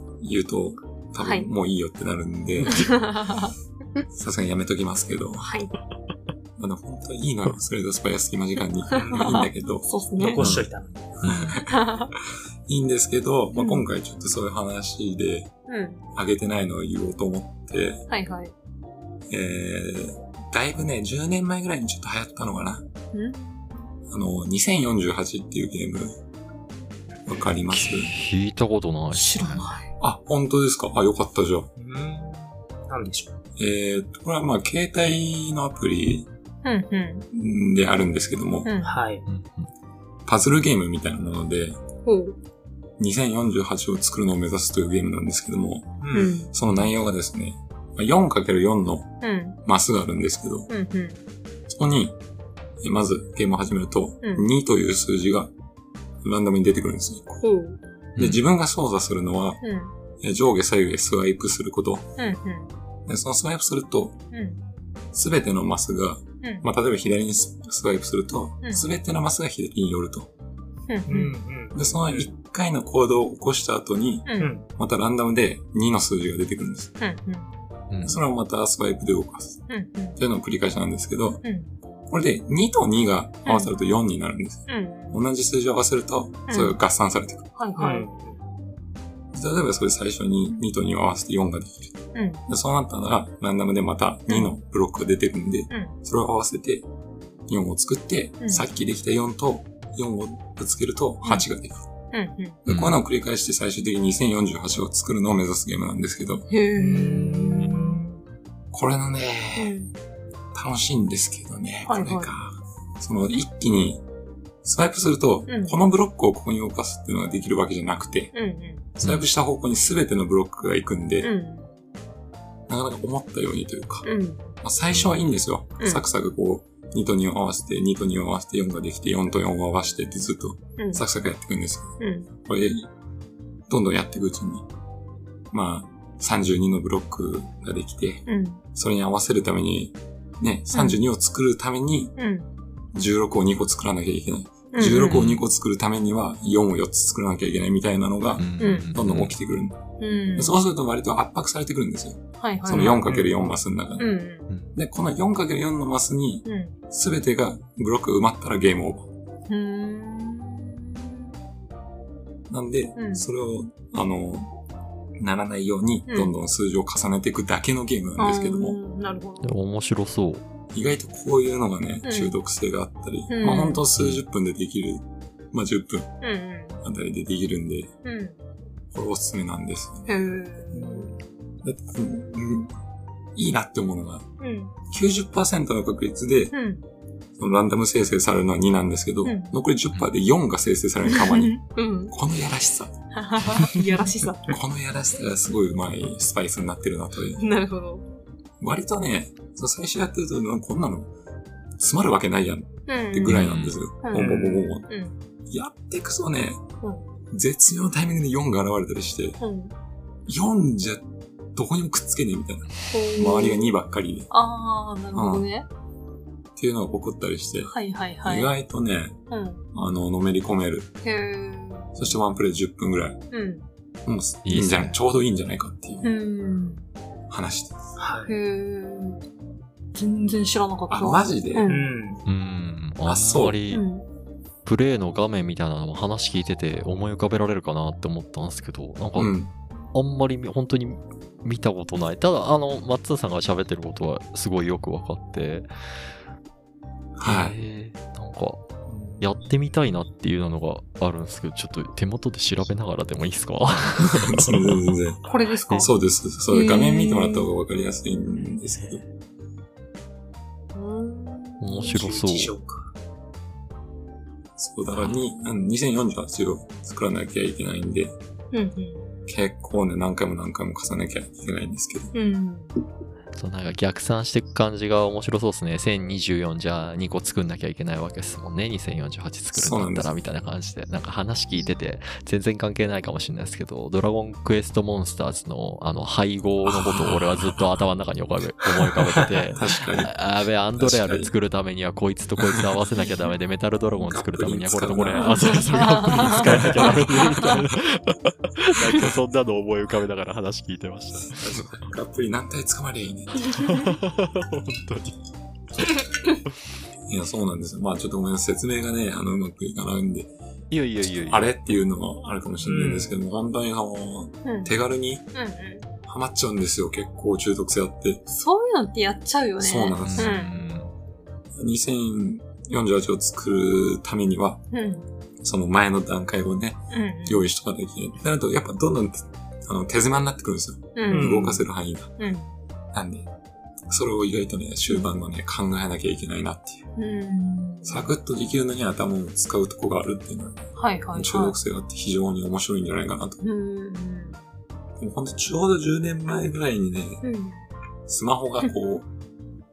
言うと、多はい分 もういいよってなるんで、はさすがにやめときますけど、い。まだ本当はいいのよ。それとスパイアス隙間時間に。いいんだけど、 そうっすね。残しといたのに。いいんですけど、まあ、うん今回ちょっとそういう話でうん。上げてないのを言おうと思って、はいはい。えー、だいぶね、10年前ぐらいにちょっと流行ったのかな。うんあの、2048っていうゲーム、わかります聞いたことない。知らない。あ、本当ですかあ、よかったじゃん。うん。なんでしょう。えー、と、これはまあ、携帯のアプリうんううんであるんですけどもん。、うん。はい。うんうんパズルゲームみたいなもので、ほう。 2048を作るのを目指すというゲームなんですけども、ううん。う。んその内容がですね、まあ 4×4 のうん。マスがあるんですけど、うんうん。そこに、えまずゲームを始めると、うん2という数字がランダムに出てくるんですね。ほう。で、自分が操作するのは、うん。え上下左右へスワイプすること。うんうん。でそのスワイプすると、うん。すべてのマスが、うん。まあ、例えば左にススワイプするとう、んすべてのマスが左に寄ると。うんううん。ん。で、その1回の行動を起こした後に、う。うん。うんん。またランダムで2の数字が出てくるんです。うんそれをまたスワイプで動かす。うん。うん。というのを繰り返しなんですけど、うんこれで2と2が合わさると4になるんです。うん。同じ数字を合わせると、それが合算されてくる。はいは。はいい。例えばそれ最初に2と2を合わせて4ができる。うん。でそうなったら、ランダムでまた2のブロックが出てくるんで、うん。それを合わせて4を作って、うんさっきできた4と4をぶつけると8ができる。うん。うん。でこういうのを繰り返して最終的に2048を作るのを目指すゲームなんですけど、へえ。これのうね、ん。楽しいんですけどね、こはいれはいが。その一気にスワイプすると、うんこのブロックをここに動かすっていうのができるわけじゃなくて、うん。スワイプした方向に全てのブロックが行くんで、うん。なかなか思ったようにというか、うん。まあ、最初はいいんですよ。うんサクサクこう、2と2を合わせて、2と2を合わせて4ができて、4と4を合わせてってずっとうん。サクサクやっていくんですけうん。ど、これ、どんどんやっていくうちに、まあ、32のブロックができて、うん。それに合わせるために、ね、32を作るために、うん。 16を2個作らなきゃいけない。うん。 16を2個作るためには、4を4つ作らなきゃいけないみたいなのが、うんどんどん起きてくる。うん。そうすると割と圧迫されてくるんですよ。はいはい。その 4×4 マスの中うで。ん。で、この 4×4 のマスに、うん。すべてがブロック埋まったらゲームオーバうーん。ー。なんで、うんそれを、あの、ならないように、うんどんどん数字を重ねていくだけのゲームなんですけども、うん。なるほでど。も面白そう。意外とこういうのがねう、ん中毒性があったり、うんまあ本当数十分でできる、まあ10分うん。あたりでできるんで、うん。うん。これおすすめなんですよね。へえ。だってうんうんいいなって思うのが、うん。 90%の確率で、うん。そのランダム生成されるのは2なんですけど、うん残り10%で4が生成されるた まに。。うん。このやらしさ、いやらしさ。このやらしさがすごいうまいスパイスになってるなという。なるほど。割とね、そう最初やってると、なんかこんなの、詰まるわけないやんっうん。てぐらいなんですよ。うんボンボンボンボンボンうん。やってくそね、絶妙なタイミングで4が現れたりして、うん。 4じゃどこにもくっつけねえみたいな。周周りが。2ばっかりで。ああ、なるほどね。っていうのが起こったりして、はいはいはい。意外とね、うん。あの、のめり込める。へえ。そしてワンプレイ10分ぐらい。うん。。もういいいんですねじゃないちょうどいいんじゃないかっていううん話です。はい。へえ。全然知らなかった。あ、マジで、うんうん。うん。ああそうんまりうん。プレイの画面みたいなのも話聞いてて思い浮かべられるかなって思ったんですけど、なんかうん。あんまり本当に見たことない。ただ、あの、松田さんが喋ってることはすごいよく分かって、 はい。へーなんかやってみたいなっていうのがあるんですけど、ちょっと手元で調べながらでもいいですか全然全然。これですかそうです。そう、へー画面見てもらった方がわかりやすいんですけど。う 面白そう。 11章かそう、だからに、あの2048を作らなきゃいけないんで、うん。結構ね、何回も何回も重ねなきゃいけないんですけど。うん。そうなんか逆算していく感じが面白そうですね。1024じゃあ2個作んなきゃいけないわけですもんね。2048作るんだったそうなんですらみたいな感じで。なんか話聞いてて全然関係ないかもしれないですけど、ドラゴンクエストモンスターズのあの配合のことを俺はずっと頭の中に思い浮かべ思い浮かべてて。確かに。あやべえ、アンドレアル作るためにはこいつとこいつ合わせなきゃダメで、メタルドラゴン作るためにはこれとこれ、あ、そうそう、 ガプリン使えなきゃダメで、みたいな。なんかそんなの思い浮かべながら話聞いてまし確かに。がっぷり何体捕まりゃいいね。た。本当に。いや、そうなんですよ。まあちょっとごめんなさい。説明がね、あの、うまくいかないんで、いやいやいやいや。あれっていうのはあるかもしれないんですけども、本当にその、うん。うん手軽にうん。ハマっちゃうんですよ。結構中毒性あって。そういうのってやっちゃうよね。そうなんですうよ。ん。 2048を作るためには、うん。うん。その前の段階をね、うん。用意しとかなきゃいけない。ってなると、やっぱどんどん、あの、手狭になってくるんですよ。うん。動かせる範囲が。うん。なんで、それを意外とね、終盤はね、考えなきゃいけないなっていう。うん。サクッとできるのに頭を使うとこがあるっていうのは、はいはいはい。中毒性があって非常に面白いんじゃないかなと。うん。もうほんとちょうど10年前ぐらいにね、うん。スマホがこ